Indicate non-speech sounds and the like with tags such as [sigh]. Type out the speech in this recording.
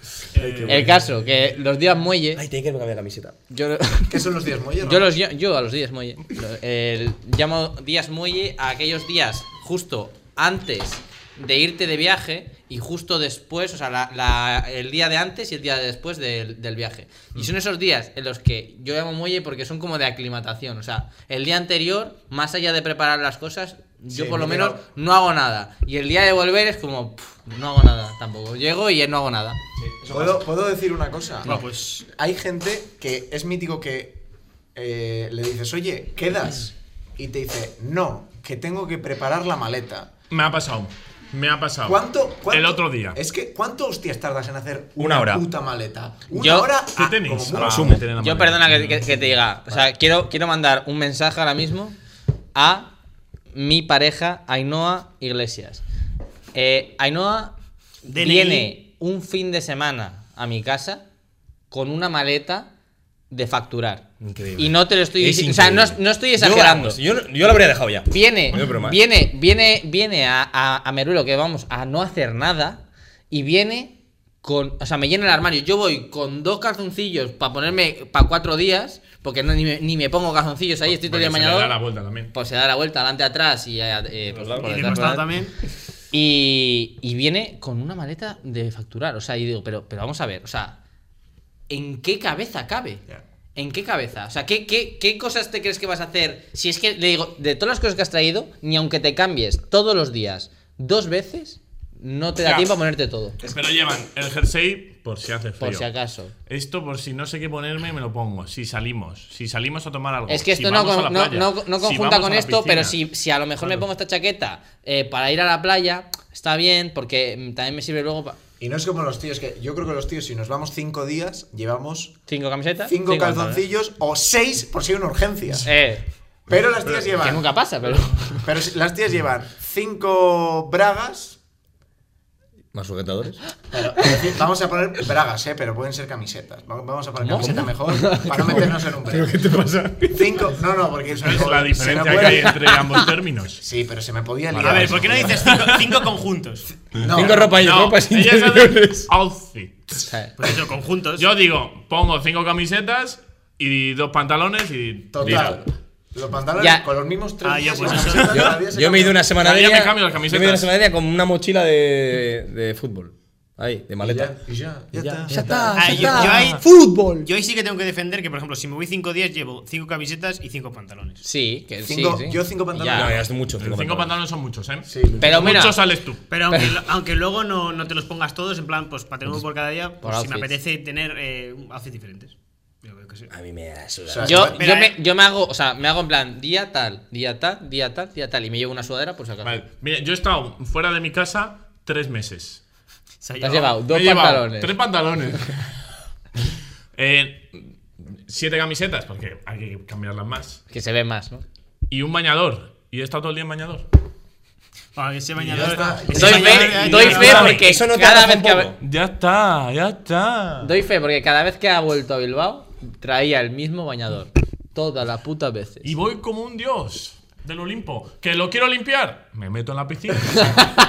Eh, El caso, que los días muelle, Ay, tengo que cambiar la camiseta. yo, ¿Qué son los días muelle? yo, no? los, ll- yo a los días muelle, lo- el- llamo días muelle a aquellos días justo antes de irte de viaje y justo después, o sea, la- la- el día de antes y el día de después del, del viaje. Y Mm. son esos días en los que yo llamo muelle porque son como de aclimatación, o sea, el día anterior, más allá de preparar las cosas, yo Sí, por lo muy menos claro. no hago nada. Y el día de volver es como, pff, no hago nada tampoco. Llego y eh, no hago nada. ¿Puedo, puedo decir una cosa? Bueno, pues Hay gente que es mítico que eh, le dices, oye, ¿quedas? Y te dice, no, que tengo que preparar la maleta. me ha pasado. Me ha pasado. ¿Cuánto, cuánto- El otro día. Es que, ¿cuánto hostias tardas en hacer Una hora. puta maleta? Una Yo- hora. ¿Qué ah, tenéis? como Para mucho. meter en la Yo maleta. perdona que, que- que te diga. O sea, quiero, quiero mandar un mensaje ahora mismo a mi pareja Ainhoa Iglesias. Eh, Ainhoa DNI. viene un fin de semana a mi casa con una maleta de facturar. Increíble. Y no te lo estoy Es diciendo. O sea, no, increíble. no estoy Yo, exagerando. vamos, Yo, no- yo lo habría dejado ya. Viene, No es broma, ¿eh? viene, viene, viene a, a, a Meruelo, que vamos a no hacer nada, y viene con. O sea, me llena el armario. Yo voy con dos calzoncillos para ponerme para cuatro días, porque no, ni, me, ni me pongo calzoncillos ahí, estoy todo el día Porque se le da la mañana. vuelta también. Pues se da la vuelta, adelante, atrás y. eh, pues, lados. por Y de detrás, costado por delante. también. Y, y viene con una maleta de facturar. O sea, y digo, pero, pero vamos a ver, o sea, ¿en qué cabeza cabe? Ya. ¿En qué cabeza? O sea, ¿qué, qué, qué cosas te crees que vas a hacer? Si es que, le digo, de todas las cosas que has traído, ni aunque te cambies todos los días dos veces, no te da Ya. tiempo a ponerte todo. Pero llevan el jersey por si hace frío. Por si acaso. Esto por si no sé qué ponerme me lo pongo. Si salimos, si salimos a tomar algo. Es que esto si no, vamos con- a la no, playa, no- no si conjunta vamos con a la esto, pero si, piscina. si a lo mejor me pongo esta chaqueta eh, para ir a la playa, está bien, porque mm, también me sirve luego para. Y no es como los tíos, que yo creo que los tíos, si nos vamos cinco días, llevamos ¿Cinco camisetas? cinco ¿eh? pantalones. calzoncillos o seis por si hay una urgencia. Eh, Pero las tías que llevan. nunca pasa, pero. [laughs] Pero si- las tías llevan cinco bragas, Más sujetadores. Pero, en fin, vamos a poner bragas, ¿eh? Pero pueden ser camisetas. Va- Vamos a poner ¿Cómo? camiseta mejor para no meternos en un brete. te pasa? Cinco. No, no, porque se me- Es la se me diferencia puede- que hay entre ambos términos. Sí, pero se me podía liar. A ver, ¿por qué no dices cinco, cinco conjuntos? No, Cinco ropa y No, ropas ellas hacen interiores. outfits. ¿sabes? Pues eso, conjuntos. Yo digo, pongo cinco camisetas y dos pantalones y. Total. listo. Los pantalones Ya. con los mismos tres. Ah, ya, días, pues las eso. camisetas cada día Yo, se yo me he ido cambian. una semana de Ahora ya me ella- cambio las yo me he ido camisetas. una semana de ella con una mochila de, de fútbol. Ahí, de Y maleta. ya, y ya, ya, está. Ah, yo, yo ahí, ¡Fútbol! yo ahí sí que tengo que defender que, por ejemplo, si me voy cinco días, llevo cinco camisetas y cinco pantalones. Sí, que sí, Cinco- sí. yo cinco pantalones. No, Ya. ya es mucho. Cinco pantalones son muchos, ¿eh? Sí, lo- Pero mira, Muchos sales tú. Pero aunque, lo- aunque luego no, no te los pongas todos, en plan, pues para tener uno por cada día, Por pues, si me outfits. apetece tener eh, outfits diferentes. Yo creo que sí. A mí me da o sudar. sea, yo, Mira, yo, me, eh. yo me hago, o sea, me hago en plan día tal, día tal, día tal, día tal. Y me llevo una sudadera por si acaso. Vale. Mira, yo he estado fuera de mi casa tres meses. Se ha Te has llevado. llevado Me dos he llevado pantalones. Tres pantalones. Eh, siete camisetas, porque hay que cambiarlas más. Que se ve más, ¿no? Y un bañador. Y he estado todo el día en bañador. Ah, ese bañador. está. ese Doy bañador- fe, eh, doy ya- fe ya- porque eso no te cada hace vez un que ha- poco. Ya está, ya está. Doy fe porque cada vez que ha vuelto a Bilbao traía el mismo bañador. Todas las putas veces. Y voy como un dios del Olimpo. Que lo quiero limpiar. Me meto en la [laughs] piscina.